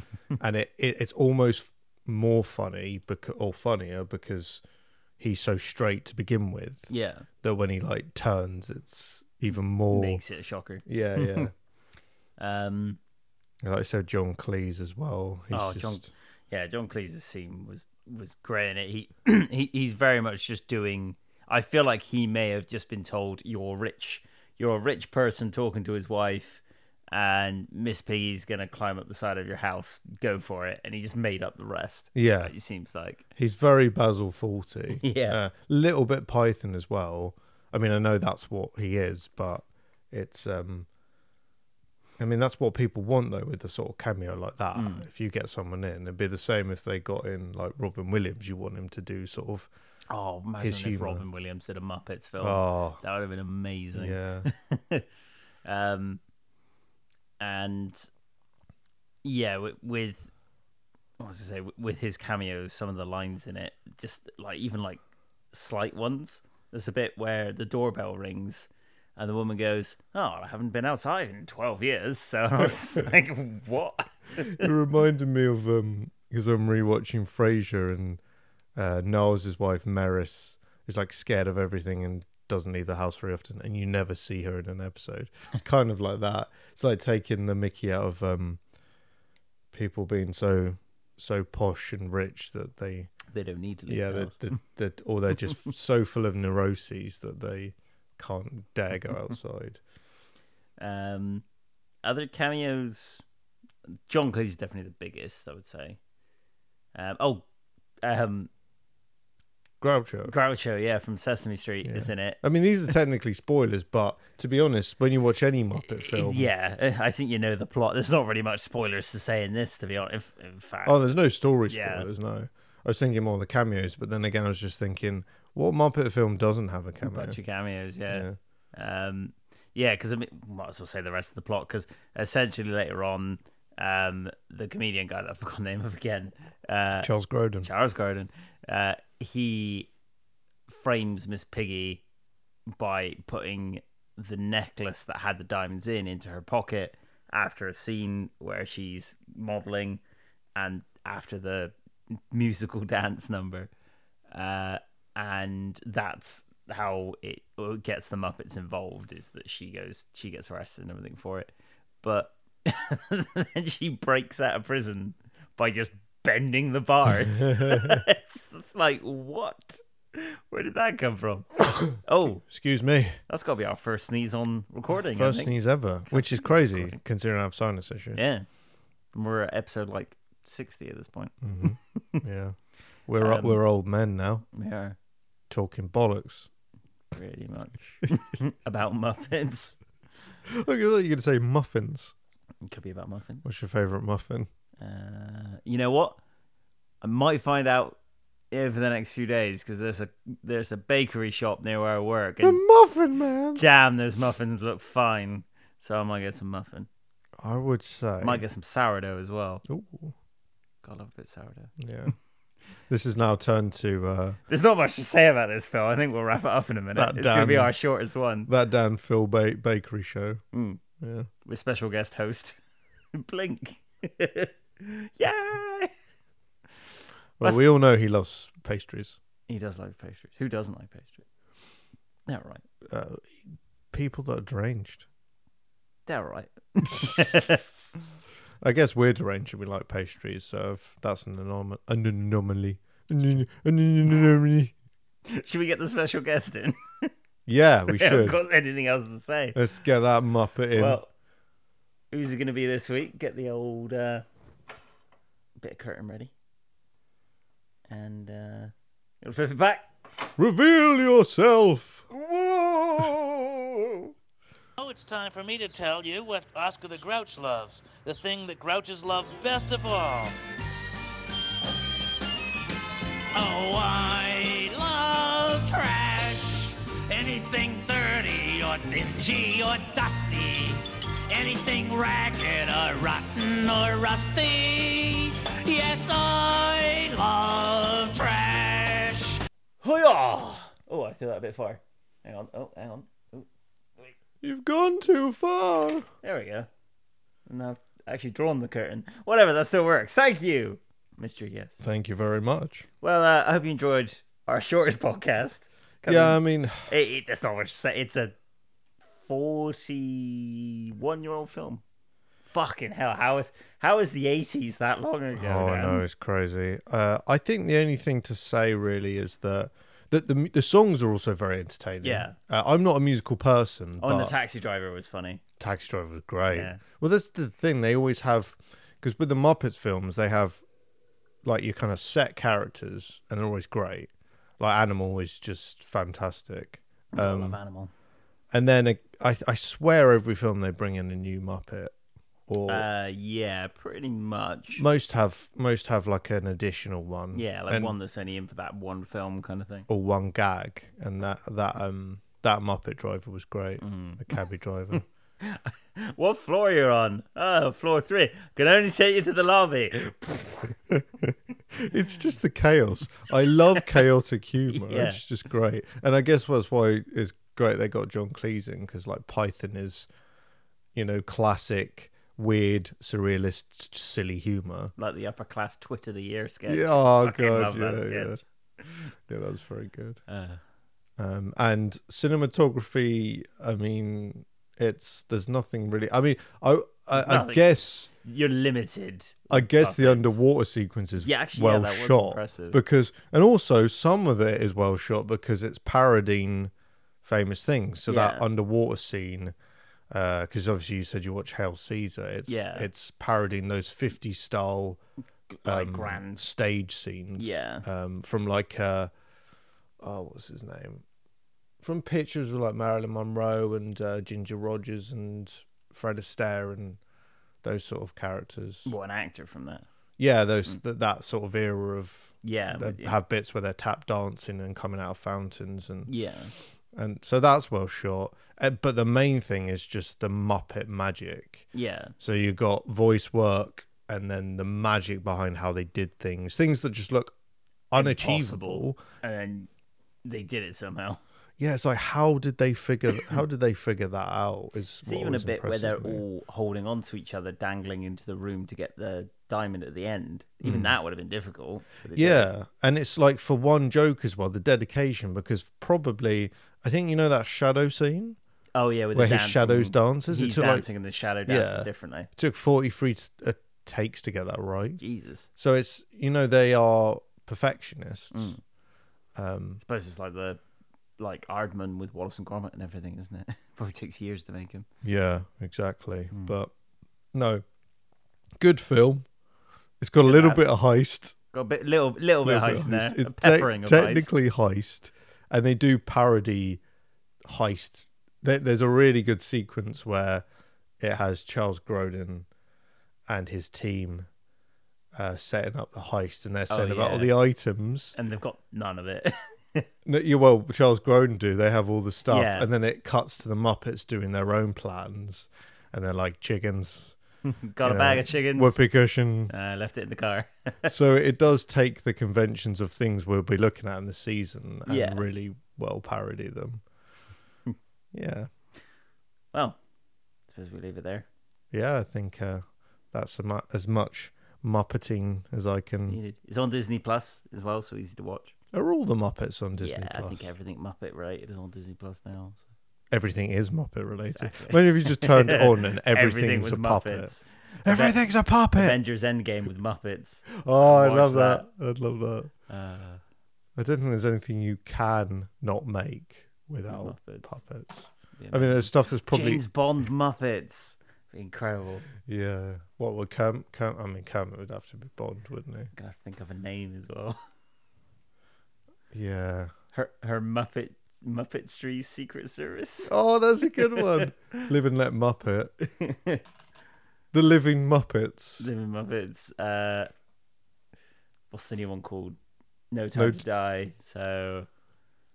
and it, it it's almost more funny because or funnier because he's so straight to begin with Yeah, that when he like turns, it's even more. makes it a shocker. Yeah, yeah. Um, like so, John Cleese as well. He's oh, just, John, yeah, John Cleese's scene was was great, and it. He, he he's very much just doing. I feel like he may have just been told you're rich, you're a rich person talking to his wife, and Miss Piggy's gonna climb up the side of your house. Go for it, and he just made up the rest. Yeah. it seems like He's very Basil Fawlty. Yeah. Uh, little bit Python as well. I mean, I know that's what he is, but it's. um I mean, that's what people want though with the sort of cameo like that. Hmm. If you get someone in, it'd be the same if they got in like Robin Williams. You want him to do sort of. oh, imagine His if humour. Robin Williams did a Muppets film. Oh, That would have been amazing. yeah. Um, and yeah, with, with what was I say? With his cameos, some of the lines in it, just like even like slight ones. There's a bit where the doorbell rings. And the woman goes, "Oh, I haven't been outside in twelve years." So I was like, "What?" it reminded me of um because I'm rewatching Frasier and uh, Niles' wife Maris is like scared of everything and doesn't leave the house very often, and you never see her in an episode. It's kind of like that. It's like taking the Mickey out of um, people being so so posh and rich that they They don't need to leave. yeah the that house. that that or they're just f- so full of neuroses that they can't dare go outside. Um, other cameos. John Cleese is definitely the biggest, I would say. Um, oh, um, Groucho. Groucho, yeah, from Sesame Street, Yeah. isn't it? I mean, these are technically spoilers, but to be honest, when you watch any Muppet film, Yeah, I think you know the plot. There's not really much spoilers to say in this, to be honest. In in fact, Oh, there's no story Yeah. spoilers, no. I was thinking more of the cameos, but then again, I was just thinking, what Muppet film doesn't have a a cameo? bunch of cameos, yeah. Um, yeah, because I mean, might as well say the rest of the plot because essentially later on, um, the comedian guy that I forgot the name of again, uh, Charles Grodin. Charles Grodin, uh, he frames Miss Piggy by putting the necklace that had the diamonds in into her pocket after a scene where she's modeling and after the musical dance number. Uh, and that's how it gets the Muppets involved is that she goes, she gets arrested and everything for it. But then she breaks out of prison by just bending the bars. it's, it's like, what? Where did that come from? oh, Excuse me. that's got to be our first sneeze on recording. I First think. sneeze ever, which is crazy considering I have sinus issues. Yeah. We're at episode like 60 at this point. Yeah. We're, Um, o- we're old men now, Yeah. talking bollocks. Pretty much. about muffins. Look, I thought you were going to say muffins. It could be about muffins. What's your favourite muffin? Uh, you know what? I might find out over the next few days because there's a there's a bakery shop near where I work The and muffin, man! damn those muffins look fine. So I might get some muffin. I would say. I might get some sourdough as well. Ooh, God, I love a bit of sourdough. yeah. this is now turned to uh, There's not much to say about this, Phil. I think we'll wrap it up in a minute. That it's going to be damn- our shortest one that Dan Phil ba- Bakery show. Mm. Yeah. with special guest host Blink. Yay! Well, That's- we all know he loves pastries. He does like pastries. Who doesn't like pastries? They're all right. uh, people that are deranged. They're all right. I guess we're deranged and we like pastries, so if that's an, anom- an anomaly. An anomaly. Should we get the special guest in? Yeah, we Yeah, should. Uh, Of course, anything else to say? Let's get that Muppet in. Well, who's it going to be this week? Get the old uh, bit of curtain ready, and uh, it'll flip it back. Reveal yourself! Now Oh, it's time for me to tell you what Oscar the Grouch loves, the thing that Grouches love best of all. Oh, I love trash. Anything dirty or dingy or dusty. Anything ragged or rotten or rusty. Yes, I love trash. Hoya! Oh, I threw that a bit far. Hang on. Oh, hang on. Oh, You've gone too far! there we go. And I've actually drawn the curtain. Whatever, that still works. Thank you, Mr. Yes. Thank you very much. Well, uh, I hope you enjoyed our shortest podcast. Yeah, um, I mean, It, it, that's not much to say. It's a 41 year old film. Fucking hell. How is how is the 80s that long ago? oh man? no, it's crazy. Uh, I think the only thing to say really is that. That the, mu- the songs are also very entertaining. Yeah. uh, I'm not a musical person. Oh, and but... the taxi driver was funny. Taxi Driver was great. Yeah. Well, that's the thing. They always have because with the Muppets films, they have like your kind of set characters, and they're always great. Like Animal is just fantastic. I Um, love animal. And then I, I, I swear every film they bring in a new Muppet, or Uh, yeah, pretty much. most have most have like an additional one. Yeah, like and- one that's only in for that one film kind of thing. or one gag, and that that um that Muppet driver was great. Mm. The cabbie driver. What floor you're on? Oh, floor three. Can only take you to the lobby. it's just the chaos. I love chaotic humor. Yeah. It's just great, and I guess that's why it's great they got John Cleese in because like Python is, you know, classic weird surrealist silly humor. Like the upper class Twitter the year sketch. Yeah, oh Fucking god, love yeah, that yeah, sketch. yeah, that was very good. Uh, Um, and cinematography, I mean, it's there's nothing really. I mean, I I, I nothing. guess You're limited. I guess the Puppets. underwater sequence is Yeah, actually, yeah, well that was shot impressive. because, and also some of it is well shot because it's parodying famous things. So that Yeah. underwater scene, because obviously you said you watch Hail Caesar, it's Yeah. it's parodying those 50 style Like um, grand. stage scenes. Yeah. um, from like uh, oh, what's his name? From pictures with like Marilyn Monroe and uh, Ginger Rogers and Fred Astaire and those sort of characters. What an actor from that. Yeah, those th- that sort of era of Yeah. they Mm. with you. have bits where they're tap dancing and coming out of fountains and yeah. and so that's well shot. Uh, but the main thing is just the Muppet magic. Yeah. So you got voice work and then the magic behind how they did things, things that just look unachievable. And then they did it somehow. Yeah, it's like how did they figure how did they figure that out? Is It's what even a was bit where they're impressive to me. all holding on to each other, dangling into the room to get the diamond at the end. Even that would have been difficult. but they did it. Hmm. Yeah, and it's like for one joke as well, the dedication because probably I think you know that shadow scene. Oh yeah, with Where the his dancing. shadows dances, it He's took, like- dancing and the shadow dances Yeah. differently. It took 43 t- uh, takes to get that right. Jesus. So it's, you know, they are perfectionists. Mm. I suppose it's like the like Ardman with Wallace and Gromit and everything, isn't it? Probably takes years to make him. Yeah, exactly. Mm. But no, good film. It's got a little laugh. bit of heist. Got a bit little little bit of little heist in there. heist. A It's peppering tec- of heist. technically heist, and they do parody heist. There, there's a really good sequence where it has Charles Grodin and his team uh, setting up the heist, and they're saying about all Oh, yeah. the items. And they've got none of it. No, yeah, well, Charles Grodin do. They have all the stuff, Yeah. and then it cuts to the Muppets doing their own plans, and they're like chickens, Got a you bag know, of chickens. whoopee cushion. Uh, left it in the car. so it does take the conventions of things we'll be looking at in the season and Yeah. Hmm. really well parody them. yeah, well, I suppose we leave it there. yeah, I think uh, that's a mu- as much muppeting as I can. Needed. It's on Disney Plus as well, so easy to watch. Are all the Muppets on Disney yeah, I Plus? think everything Muppet right. It is on Disney Plus now. so- Everything is Muppet related. Exactly. Imagine if you just turned it on and Everything everything's with a puppet. Muppets. Everything's a puppet. Avengers Endgame with Muppets. oh, I Watch love that. that. I'd love that. Uh, I don't think there's anything you can not make without Muppets. puppets. Yeah, I mean, there's stuff that's probably James Bond Muppets. Incredible. Yeah. What would Kermit, Kermit? I mean, Kermit would have to be Bond, wouldn't I'm gonna have to think of a name as well. he? Yeah. Her her Muppet Muppetry Secret Service. Oh, that's a good one. Live and Let Muppet. the Living Muppets. Living Muppets. Uh, what's the new one called? No Time No to T- Die. So